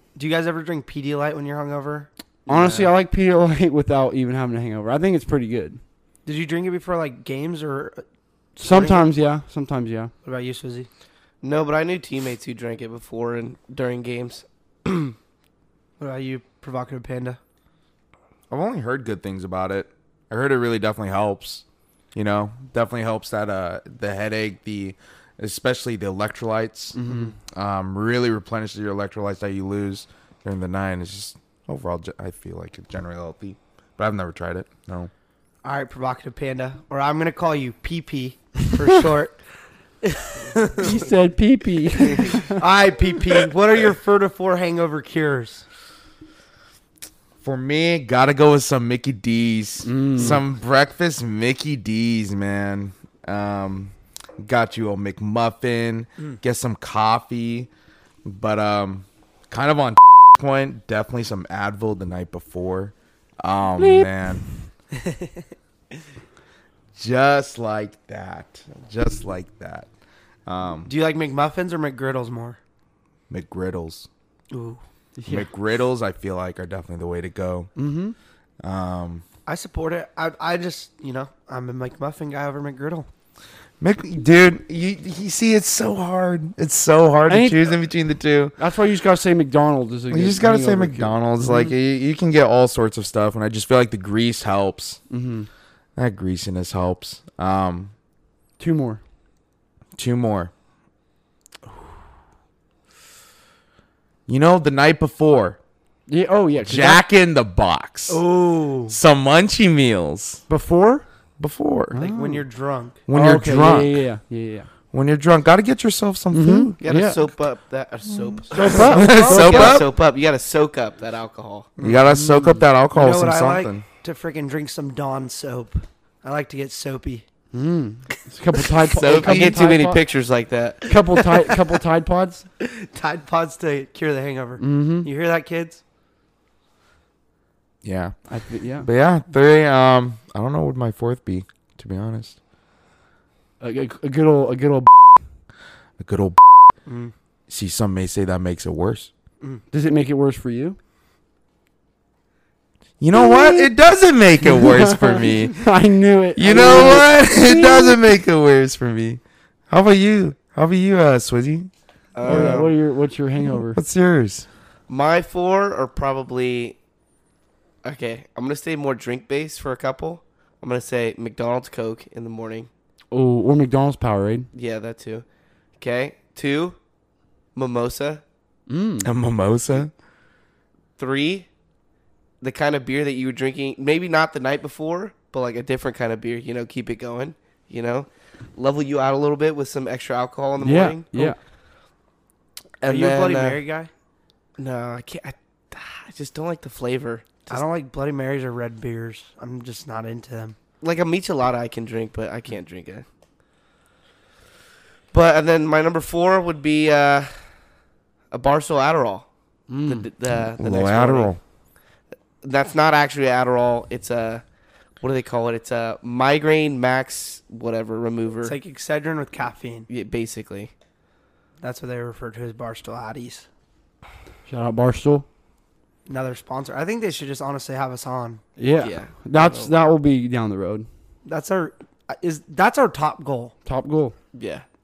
Do you guys ever drink Pedialyte when you're hungover? Honestly, I like Pedialyte without even having a hangover. I think it's pretty good. Did you drink it before like games or what Sometimes, yeah. Sometimes, yeah. about you, Susie? No, but I knew teammates who drank it before and during games. What about you, provocative panda? I've only heard good things about it. I heard it really definitely helps. You know, definitely helps that uh the headache, the especially the electrolytes, um, really replenishes your electrolytes that you lose during the night. And it's just overall, ge- I feel like it's generally healthy, but I've never tried it. No, All right, provocative panda, or I'm gonna call you PP for short. He said pee pee. IPP. What are your Furtifor hangover cures? for me, gotta go with some Mickey D's, some breakfast Mickey D's, man. Um, got you a McMuffin, get some coffee, but um, kind of on point, definitely some Advil the night before. Oh man, just like that, just like that. Um, Do you like McMuffins or McGriddles more? McGriddles. Ooh. Yeah. McGriddles, I feel like are definitely the way to go. Mm-hmm. Um, I support it. I, I just, you know, I'm a McMuffin guy over McGriddle. Mc, dude, you, you see, it's so hard. It's so hard Ain't- to choose in between the two. That's why you just gotta say McDonald's is a You just gotta say McDonald's. Mm-hmm. Like you, you can get all sorts of stuff, and I just feel like the grease helps. hmm That greasiness helps. Um, Two more. Two more. You know, the night before, Yeah. Oh yeah. 'cause that- Jack in the Box. Oh, Some munchie meals before. before. like when you're drunk. When Oh, you're okay, drunk. Mm-hmm. Yeah, yeah, Mm-hmm. yeah, yeah. yeah. When you're drunk, gotta get yourself some food. You gotta Yeah. soap up that uh, soap. Soap up. soak you gotta up. soap up. You gotta soak up that alcohol. You gotta soak up that alcohol You with know what some I something. like to freaking drink some Dawn soap. I like to get soapy. Mm. It's a couple Tide Pods. So if you get too many pictures. pictures like that, Couple Tide, couple Tide Pods. Tide pods to cure the hangover. Mm-hmm. You hear that, kids? Yeah. I th- yeah. But yeah, three. Um, I don't know what would my fourth be, to be honest. A, a, a good old, a good old. A good old. Mm. See, some may say that makes it worse. Does it make it worse for you? You know what? It doesn't make it worse for me. I knew it. I You know knew it. what? It doesn't make it worse for me. How about you? How about you, uh, Swizzy? Oh, What are- uh, what are your, what's your hangover? What's yours? Um, my four are probably okay. I'm gonna say more drink based for a couple. I'm gonna say McDonald's Coke in the morning. Oh, or McDonald's Powerade. Yeah, that too. Okay, two, mimosa. Mm. A mimosa? Three, the kind of beer that you were drinking, maybe not the night before, but like a different kind of beer. You know, keep it going. You know, level you out a little bit with some extra alcohol in the Yeah, morning. yeah. Are And you a then, Bloody uh, Mary guy? No, I can't. I, I just don't like the flavor. I don't like Bloody Marys or red beers. I'm just not into them. Like a michelada, I can drink, but I can't drink it. But and then my number four would be uh, a Barstool Adderall. The, Mm. the, the Low next morning. Adderall. That's not actually Adderall. It's a what do they call it? It's a migraine max whatever remover. It's like Excedrin with caffeine. yeah, basically. That's what they refer to as Barstool Addies. Shout out Barstool. Another sponsor. I think they should just honestly have us on. Yeah. Yeah. That's So- that will be down the road. That's our is that's our top goal. Top goal. Yeah.